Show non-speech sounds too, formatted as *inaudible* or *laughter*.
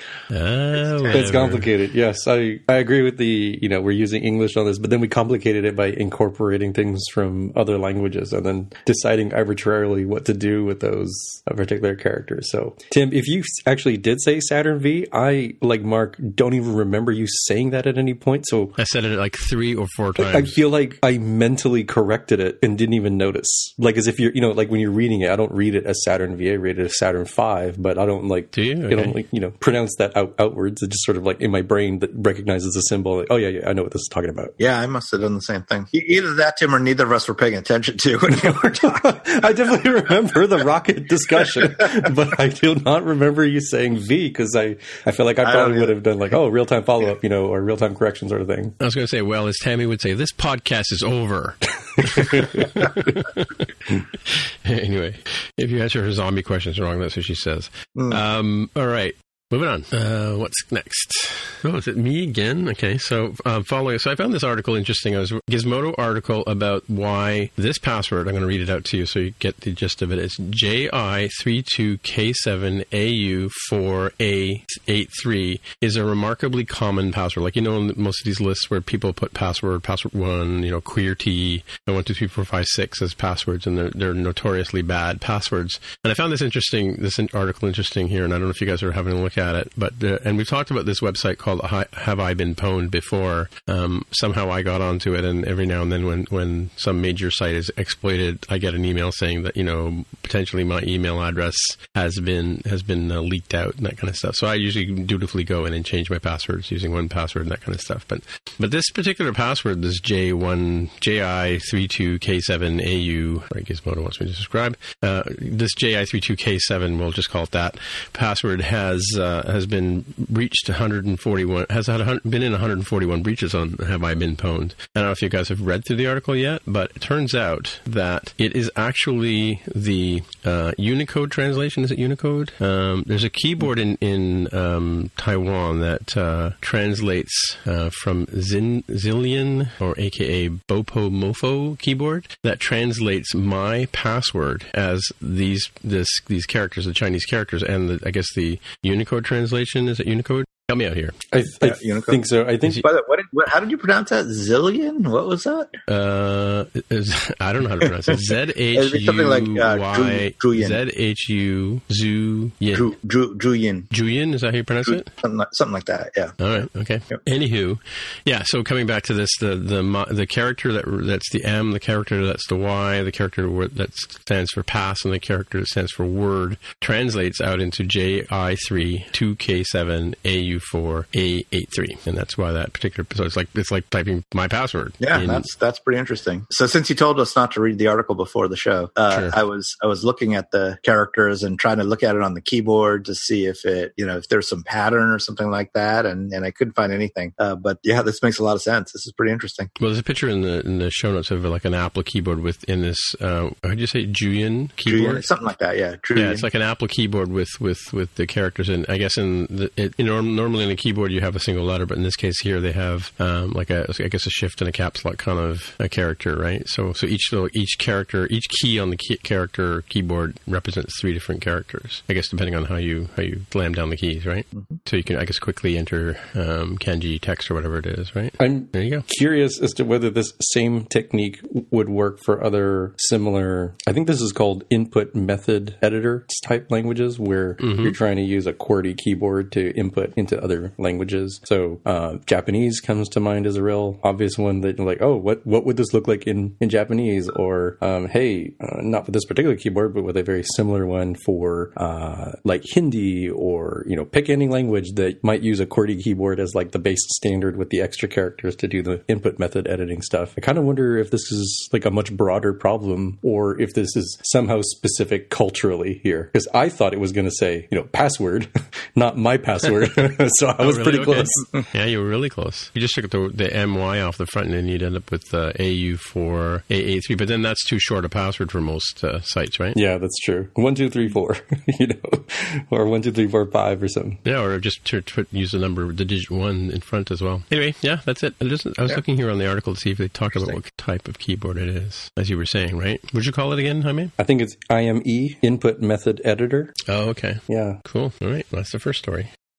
Ah, It's whatever. complicated. Yes, I, I agree with the, you know, we're using English on this, but then we complicated it by incorporating things from other languages and then deciding arbitrarily what to do with those uh, particular characters. So, Tim, if you actually did say Saturn V, I, like Mark, don't even remember you saying that at any point. So I said it like three or four times. I feel like I mentally corrected it and didn't even notice. Like as if you're, you know, like when you're reading it, I don't read it as Saturn V, I read it as Saturn Five, but I don't like, Do you? I don't like, you know, pronounce that out outwards. It just sort of like in my brain that recognizes a symbol. Like, oh yeah, yeah, I know what this is talking about. Yeah, I must have done the same thing. Either that, Tim, or neither of us were paying attention to when we were talking. *laughs* I definitely remember the rocket discussion, *laughs* but I do not remember you saying V because I, I feel like I don't probably would have done like, oh, real time follow up, you know, or real time correction sort of thing. I was going to say, well, as Tammy would say, this podcast is over. *laughs* anyway, if you answer her zombie questions wrong, that's what she says. Um, all right. Moving on. Uh, what's next? Oh, is it me again? Okay, so uh, following. So I found this article interesting. I was a Gizmodo article about why this password. I'm going to read it out to you so you get the gist of it. It's JI32K7AU4A83 is a remarkably common password. Like you know, in most of these lists where people put password, password one, you know, QWERTY, and one two three four five six as passwords, and they're they're notoriously bad passwords. And I found this interesting. This article interesting here, and I don't know if you guys are having a look at it, but uh, and we've talked about this website called Have I Been Pwned before. Um, somehow I got onto it, and every now and then when when some major site is exploited, I get an email saying that you know potentially my email address has been has been uh, leaked out and that kind of stuff. So I usually dutifully go in and change my passwords using one password and that kind of stuff. But but this particular password, this J one JI three two K seven AU, I Gizmodo wants me to describe uh, this JI three two K seven. We'll just call it that password has uh, has been breached 141 has had been in 141 breaches on Have I Been Pwned. I don't know if you guys have read through the article yet, but it turns out that it is actually the uh, Unicode translation. Is it Unicode? Um, there's a keyboard in in um, Taiwan that uh, translates uh, from Zin, Zillion or AKA Bopomofo keyboard that translates my password as these this these characters, the Chinese characters, and the, I guess the Unicode translation is it Unicode? Help me out here. I, th- I think so. I think. By the, what, did, what, how did you pronounce that? Zillion? What was that? Uh, *laughs* I don't know how to pronounce it. *laughs* Z H U Y Z H U Zu Yin. Juyin. Juyin. Is that how you pronounce it? Something like, something like that. Yeah. All right. Okay. Yep. Anywho, yeah. So coming back to this, the the the character that that's the M, the character that's the Y, the character that stands for pass, and the character that stands for word translates out into J I three two K seven A U U4A83, and that's why that particular. So it's like it's like typing my password. Yeah, in, that's that's pretty interesting. So since you told us not to read the article before the show, uh, sure. I was I was looking at the characters and trying to look at it on the keyboard to see if it you know if there's some pattern or something like that, and and I couldn't find anything. Uh, but yeah, this makes a lot of sense. This is pretty interesting. Well, there's a picture in the in the show notes of like an Apple keyboard with in this. Uh, how do you say Julian keyboard? Julian, something like that. Yeah, Julian. yeah. It's like an Apple keyboard with with with the characters, and I guess in the it, you know normally in a keyboard you have a single letter, but in this case here they have um, like a I guess a shift and a caps lock kind of a character, right? So so each little each character, each key on the key, character keyboard represents three different characters. I guess depending on how you how you slam down the keys, right? Mm-hmm. So you can I guess quickly enter um, kanji text or whatever it is, right? I'm there you go. Curious as to whether this same technique would work for other similar. I think this is called input method editor type languages where mm-hmm. you're trying to use a QWERTY keyboard to input into other languages. So uh, Japanese comes to mind as a real obvious one that like, oh, what what would this look like in in Japanese? Or um, hey, uh, not for this particular keyboard, but with a very similar one for uh, like Hindi or you know, pick any language that might use a QWERTY keyboard as like the base standard with the extra characters to do the input method editing stuff. I kind of wonder if this is like a much broader problem or if this is somehow specific culturally here because I thought it was going to say you know password, *laughs* not my password. *laughs* *laughs* so I was really? pretty close. *laughs* yeah, you were really close. You just took the, the MY off the front, and then you'd end up with uh, AU4, AA3. But then that's too short a password for most uh, sites, right? Yeah, that's true. One, two, three, four, *laughs* you know, or one, two, three, four, five, or something. Yeah, or just to, to use the number, the digit one in front as well. Anyway, yeah, that's it. I, just, I was yeah. looking here on the article to see if they talked about what type of keyboard it is, as you were saying, right? Would you call it again, Jaime? I think it's IME, Input Method Editor. Oh, okay. Yeah. Cool. All right. Well, that's the first story.